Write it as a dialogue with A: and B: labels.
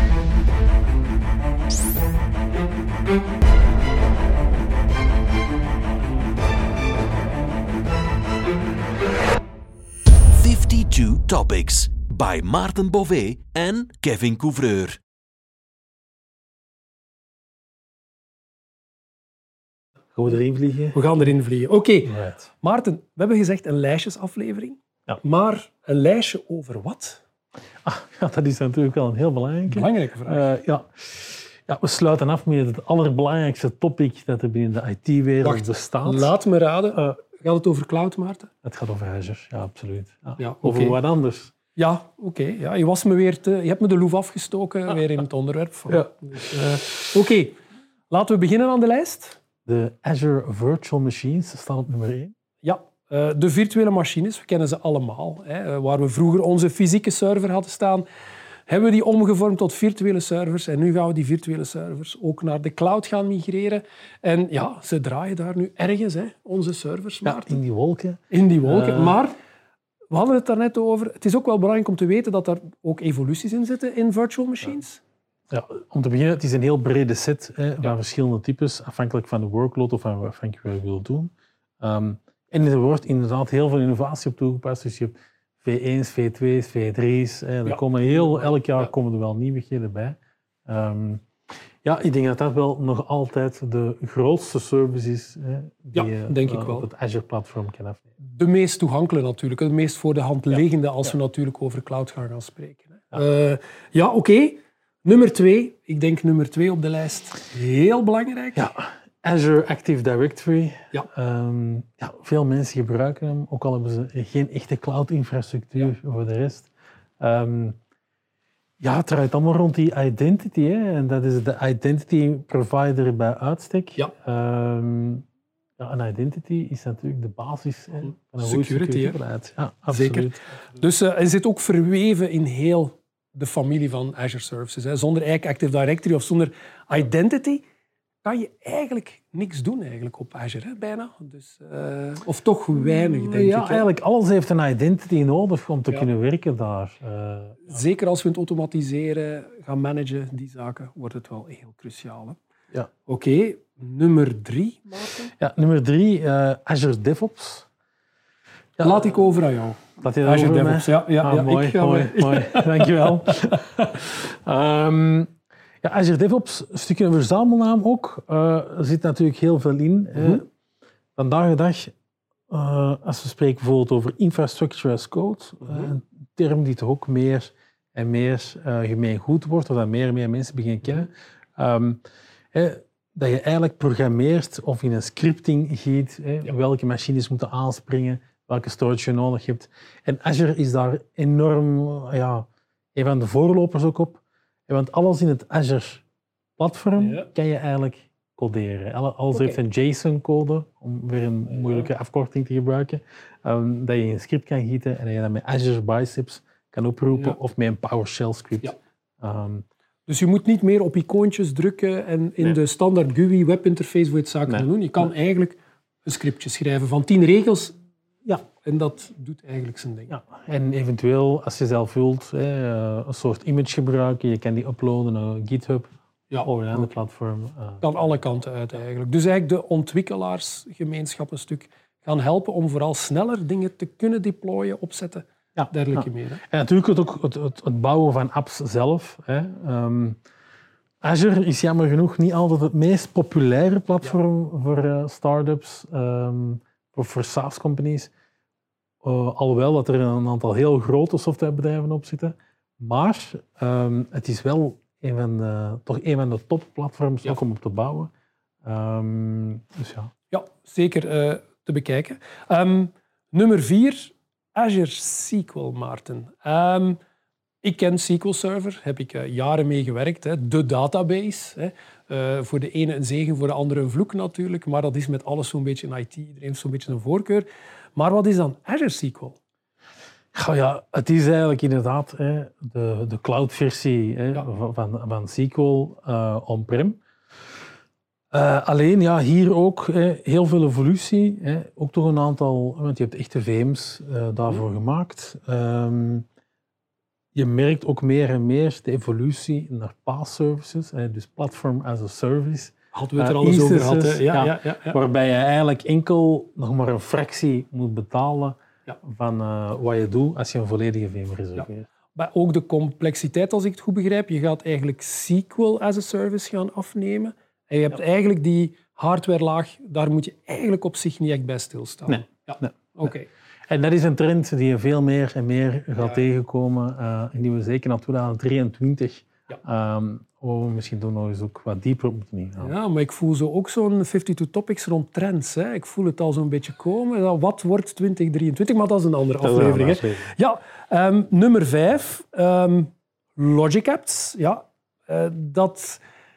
A: Fifty-two topics by Maarten Bové and Kevin Couvreur.
B: Gaan we erin vliegen?
C: We gaan erin vliegen. Oké,
B: Right.
C: Maarten, we hebben gezegd een lijstjesaflevering.
B: Ja.
C: Maar een lijstje over wat?
B: Ja, dat is natuurlijk wel een heel belangrijke.
C: Belangrijke vraag.
B: Eh, ja. ja, we sluiten af met het allerbelangrijkste topic dat er binnen de IT-wereld bestaat.
C: Laat me raden. Eh, gaat het over cloud, Maarten?
B: Het gaat over Azure, ja, absoluut. Ja.
C: Ja,
B: Over wat anders.
C: Ja, oké. Ja, je, was me weer te, je hebt me de loef afgestoken weer in het onderwerp.
B: Ja.
C: Dus, eh, oké, laten we beginnen aan de lijst.
B: De Azure Virtual Machines staan op nummer 1.
C: Ja, eh, de virtuele machines, we kennen ze allemaal. Hè. Eh, Waar we vroeger onze fysieke server hadden staan, hebben we die omgevormd tot virtuele servers. En nu gaan we die virtuele servers ook naar de cloud gaan migreren. En ja, ze draaien daar nu ergens, hè, onze servers,
B: Ja, in die wolken.
C: in die wolken.
B: Eh.
C: maar we hadden het daarnet over. Het is ook wel belangrijk om te weten dat er ook evoluties in zitten in virtual machines.
B: Ja, om te beginnen, het is een heel brede set hè, van verschillende types, afhankelijk van de workload of van wat je wil- doen. Ehm, en er wordt inderdaad heel veel innovatie op toegepast. Dus je hebt V1's, V2's, V3's. Hè. Er
C: Ja.
B: komen heel, elk jaar
C: Ja.
B: komen er wel nieuwigheden bij. Ehm, ja, ik denk dat dat wel nog altijd de grootste service is hè, die
C: Ja,
B: je
C: denk ik
B: eh,
C: wel.
B: op het Azure-platform kan afnemen.
C: De meest toegankelijke natuurlijk, de meest voor de hand liggende als we natuurlijk over cloud gaan gaan spreken. hè. Ja, ja oké. Nummer twee, ik denk nummer twee op de lijst. Heel belangrijk.
B: Ja, Azure Active Directory.
C: Ja.
B: Ehm, ja, veel mensen gebruiken hem, ook al hebben ze geen echte cloud-infrastructuur voor de rest. Ehm, ja, het draait allemaal rond die identity. Hè? En dat is de identity provider bij uitstek.
C: Ja.
B: Ehm, ja, een identity is natuurlijk de basis hè, van een
C: Security, hè?
B: securitybeleid. Ja, absoluut.
C: Zeker. Dus eh, hij zit ook verweven in heel de familie van Azure Services. Hè. Zonder eigenlijk Active Directory of zonder Identity kan je eigenlijk niks doen eigenlijk op Azure, hè, bijna. Dus, eh, of toch weinig, denk
B: ja,
C: ik. hè.
B: eigenlijk alles heeft een identity nodig om te
C: Ja.
B: kunnen werken daar. Eh,
C: Zeker als we het automatiseren, gaan managen, die zaken, wordt het wel heel cruciaal. Hè.
B: Ja.
C: Oké, nummer drie, Maarten.
B: Ja, nummer drie, eh, Azure DevOps. Ja,
C: Laat ik over aan jou.
B: Dat
C: Azure
B: over mij?
C: DevOps, ja. ja,
B: Ah,
C: ja
B: mooi,
C: ik ga
B: mooi,
C: me-
B: mooi. Dankjewel. Ehm ja, Azure DevOps, een stukje een verzamelnaam ook. Eh, er zit natuurlijk heel veel in.
C: Mhm.
B: Vandaag de dag, eh, als we spreken bijvoorbeeld over infrastructure as code, eh,
C: Mhm.
B: een term die toch ook meer en meer eh gemeengoed wordt, of dat meer en meer mensen beginnen kennen. Ehm, dat je eigenlijk programmeert of in een scripting giet welke machines moeten aanspringen, welke storage je nodig hebt. En Azure is daar enorm ja, een van de voorlopers ook op. Want alles in het Azure-platform
C: Ja.
B: kan je eigenlijk coderen. Alle- Alles heeft een JSON-code, om weer een moeilijke afkorting te gebruiken, ehm, dat je in een script kan gieten en dat je dat met Azure Biceps kan oproepen
C: Ja.
B: of met een PowerShell-script. Ehm,
C: Dus je moet niet meer op icoontjes drukken en in
B: Nee.
C: de standaard GUI webinterface voor je het zaken
B: Nee.
C: doen. Je kan eigenlijk een scriptje schrijven van tien regels. Ja, en dat doet eigenlijk zijn ding.
B: Ja, en eventueel, als je zelf wilt, hè, eh, een soort image gebruiken, je kan die uploaden naar GitHub
C: Ja,
B: of een ander platform. eh.
C: kan alle kanten uit eigenlijk. Dus eigenlijk de ontwikkelaarsgemeenschap een stuk gaan helpen om vooral sneller dingen te kunnen deployen, opzetten,
B: ja,
C: dergelijke
B: ja.
C: meer. hè.
B: En natuurlijk ook het, het, het bouwen van apps zelf. Hè. Ehm, Azure is jammer genoeg niet altijd het meest populaire platform voor eh, startups ehm, of voor SaaS-companies. Eh, alhoewel dat er een aantal heel grote softwarebedrijven op zitten. Maar ehm, het is wel een van de, toch een van de topplatforms
C: Ja.
B: ook om op te bouwen. Ehm, dus ja.
C: Ja, zeker eh, te bekijken. Ehm, nummer vier, Azure SQL, Maarten. Ik ken SQL Server, heb ik eh, jaren mee gewerkt. Hè. De database. Hè. Voor de ene een zegen, voor de andere een vloek natuurlijk. Maar dat is met alles zo'n beetje in IT. Iedereen heeft zo'n beetje een voorkeur. Maar wat is dan Azure SQL?
B: Goh, ja, het is eigenlijk inderdaad hè, de, de cloud-versie hè,
C: Ja.
B: van, van, SQL eh, on-prem. Uh, alleen ja, hier ook hè, heel veel evolutie. Hè. Ook toch een aantal, want je hebt echte VM's uh, daarvoor gemaakt. Um, je merkt ook meer en meer de evolutie naar PaaS services, hè, dus platform as a service.
C: Hadden we het er uh, al eens over gehad.
B: Ja, ja, Waarbij je eigenlijk enkel nog maar een fractie moet betalen van wat je doet als je een volledige VM reserveert.
C: Maar ook de complexiteit, als ik het goed begrijp. Je gaat eigenlijk SQL as a service gaan afnemen. En je hebt eigenlijk die hardwarelaag, daar moet je eigenlijk op zich niet echt bij stilstaan.
B: Nee. Ja. Oké. En dat is een trend die je veel meer en meer gaat tegenkomen. Uh, en die we zeker naar 2023 ja. Um, oh, misschien doen nog eens ook wat dieper moeten ingaan.
C: Ja, maar ik voel zo ook zo'n 52 topics rond trends. Hè. Ik voel het al zo'n beetje komen. Wat wordt 2023? Maar dat is een andere aflevering. Een Ja, um, nummer vijf. Um, Logic Apps. Ja, uh, dat